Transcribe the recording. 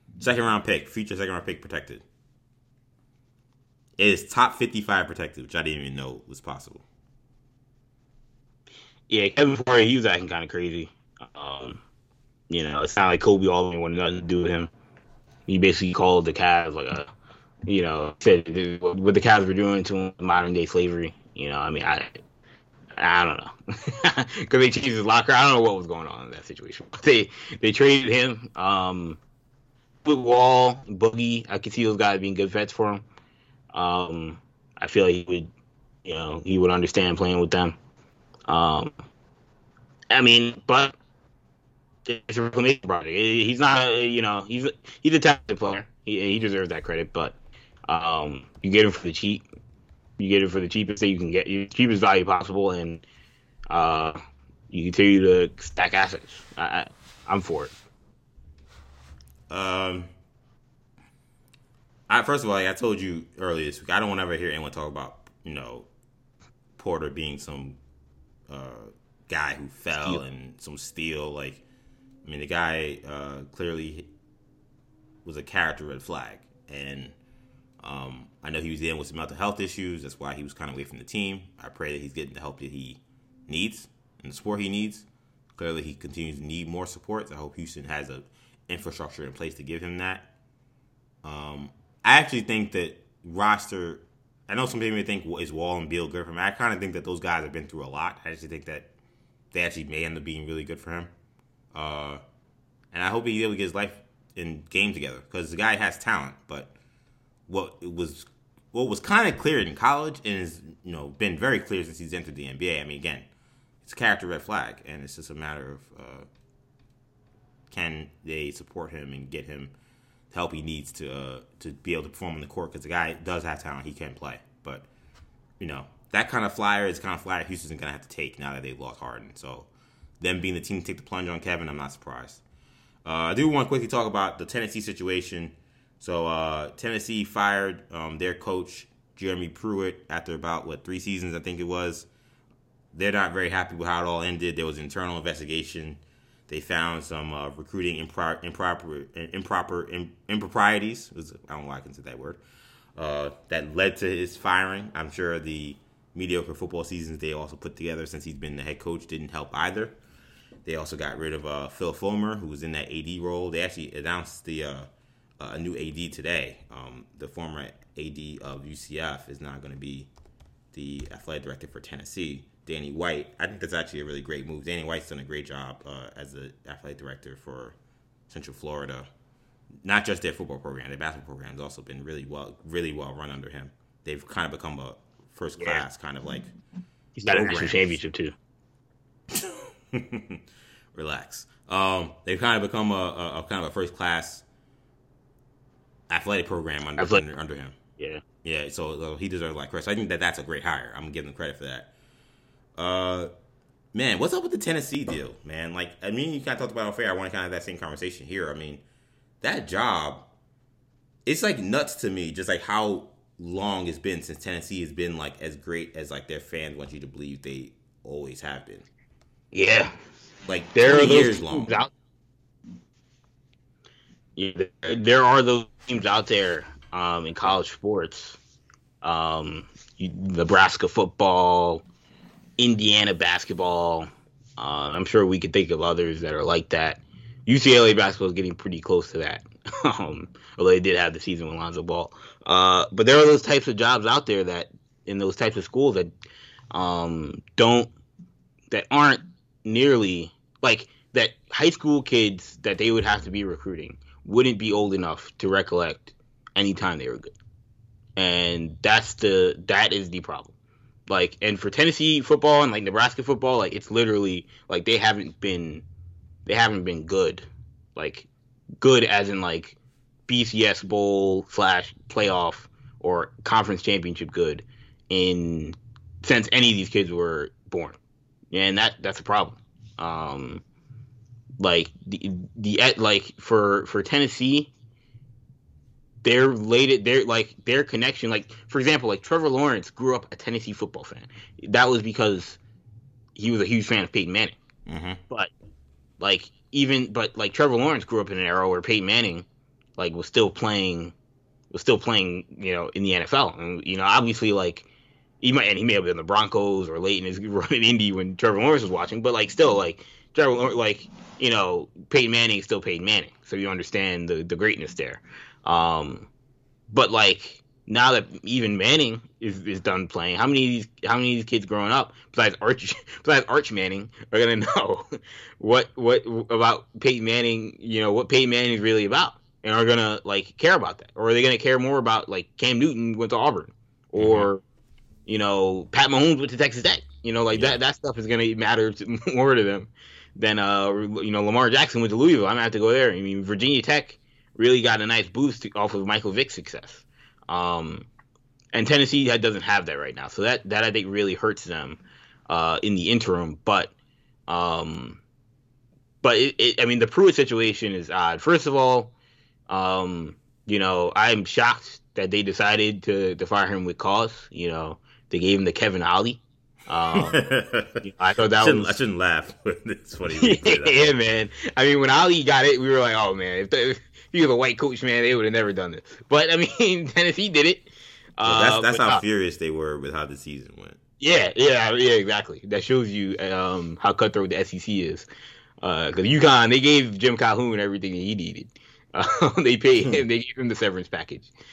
second round pick, future second round pick protected. It is top 55 protected, which I didn't even know was possible. Yeah, Kevin Porter, he was acting kind of crazy. Um, you know, it sounded like Koby Altman wanted nothing to do with him. He basically called the Cavs like a, you know, said what the Cavs were doing to him, modern day slavery. You know, I mean, I, I don't know, because they changed his locker. I don't know what was going on in that situation. They they traded him. Um, with Wall, Boogie, I could see those guys being good vets for him. Um, I feel like he would, you know, he would understand playing with them. Um, I mean, but it's a. He's not, you know, he's he's a talented player. He, he deserves that credit, but um, you get him for the cheap you get it for the cheapest that you can get, the cheapest value possible, and uh, you continue to stack assets. I, I, am for it. Um, I first of all, like I told you earlier this week, I don't want to ever hear anyone talk about you know Porter being some uh, guy who fell and some steel. Like, I mean, the guy uh, clearly was a character red flag, and um, I know he was dealing with some mental health issues. That's why he was kind of away from the team. I pray that he's getting the help that he needs and the support he needs. Clearly, he continues to need more support. I hope Houston has a infrastructure in place to give him that. Um, I actually think that roster. I know some people may think is Wall and Beal good for him. I kind of think that those guys have been through a lot. I actually think that they actually may end up being really good for him. Uh, and I hope he's able to get his life in game together because the guy has talent, but what was what was kind of clear in college and has you know been very clear since he's entered the NBA. I mean, again, it's a character red flag, and it's just a matter of uh, can they support him and get him help he needs to uh, to be able to perform on the court because the guy does have talent, he can play, but you know that kind of flyer is kind of flyer Houston's gonna have to take now that they've lost Harden. So them being the team to take the plunge on Kevin, I'm not surprised. Uh, I do want to quickly talk about the Tennessee situation. So uh, Tennessee fired um, their coach Jeremy Pruitt after about what three seasons I think it was. They're not very happy with how it all ended. There was internal investigation. They found some uh, recruiting improper improper improper improprieties. I don't know why I can say that word. Uh, that led to his firing. I'm sure the mediocre football seasons they also put together since he's been the head coach didn't help either. They also got rid of uh, Phil Fulmer, who was in that AD role. They actually announced the uh, uh, a new AD today. Um, the former AD of UCF is now going to be the athletic director for Tennessee, Danny White. I think that's actually a really great move. Danny White's done a great job uh, as the athletic director for Central Florida. Not just their football program, their basketball program has also been really well, really well run under him. They've kind of become a first class yeah. kind of like. He's got a national championship too. Relax. Um, they've kind of become a, a, a kind of a first class athletic program under athletic. Under, under, him. Yeah. Yeah, so, so he deserves like credit. So I think that that's a great hire. I'm giving him credit for that. Uh, man, what's up with the Tennessee deal, man? Like, I mean, you kind of talked about it fair. I want to kind of have that same conversation here. I mean, that job it's like nuts to me, just like how long it's been since Tennessee has been like as great as like their fans want you to believe they always have been. Yeah, Like there are those long. out. Yeah, there, there are those teams out there um, in college sports. Um, you, Nebraska football, Indiana basketball. Uh, I'm sure we could think of others that are like that. UCLA basketball is getting pretty close to that. um, although they did have the season with Lonzo Ball. Uh, but there are those types of jobs out there that in those types of schools that um, don't that aren't nearly like that high school kids that they would have to be recruiting wouldn't be old enough to recollect any time they were good. And that's the that is the problem. Like and for Tennessee football and like Nebraska football, like it's literally like they haven't been they haven't been good. Like good as in like BCS bowl slash playoff or conference championship good in since any of these kids were born. And that that's a problem. Um like the the like for for Tennessee their related their like their connection like for example like Trevor Lawrence grew up a Tennessee football fan. That was because he was a huge fan of Peyton Manning. hmm But like even but like Trevor Lawrence grew up in an era where Peyton Manning like was still playing was still playing, you know, in the NFL. And you know, obviously like he might and he may have been in the Broncos or late in his run in Indy when Trevor Lawrence was watching, but like still like Trevor Lawrence, like, you know, Peyton Manning is still Peyton Manning. So you understand the the greatness there. Um but like now that even Manning is, is done playing, how many of these how many of these kids growing up besides Arch besides Arch Manning are gonna know what what about Peyton Manning? You know what Peyton Manning is really about, and are gonna like care about that, or are they gonna care more about like Cam Newton went to Auburn, or you know Pat Mahomes went to Texas Tech? You know like Yeah. that that stuff is gonna matter to, more to them than uh you know Lamar Jackson went to Louisville. I'm gonna have to go there. I mean Virginia Tech really got a nice boost off of Michael Vick's success. Um, and Tennessee doesn't have that right now, so that that I think really hurts them uh, in the interim. But um, but it, it, I mean, the Pruitt situation is odd. First of all, um, you know, I'm shocked that they decided to to fire him with cause. You know, they gave him the Kevin Ollie. Um, I thought that I, shouldn't, was I shouldn't laugh. it's funny. when you say that. yeah, man. I mean, when Ollie got it, we were like, oh man, if, the, if he was a white coach, man, they would have never done this. But I mean, Tennessee did it. Uh, that's that's how uh, furious they were with how the season went. yeah, yeah, yeah, exactly. That shows you um, how cutthroat the SEC is. Because UConn, they gave Jim Calhoun everything that he needed. Uh, they paid him. They gave him the severance package,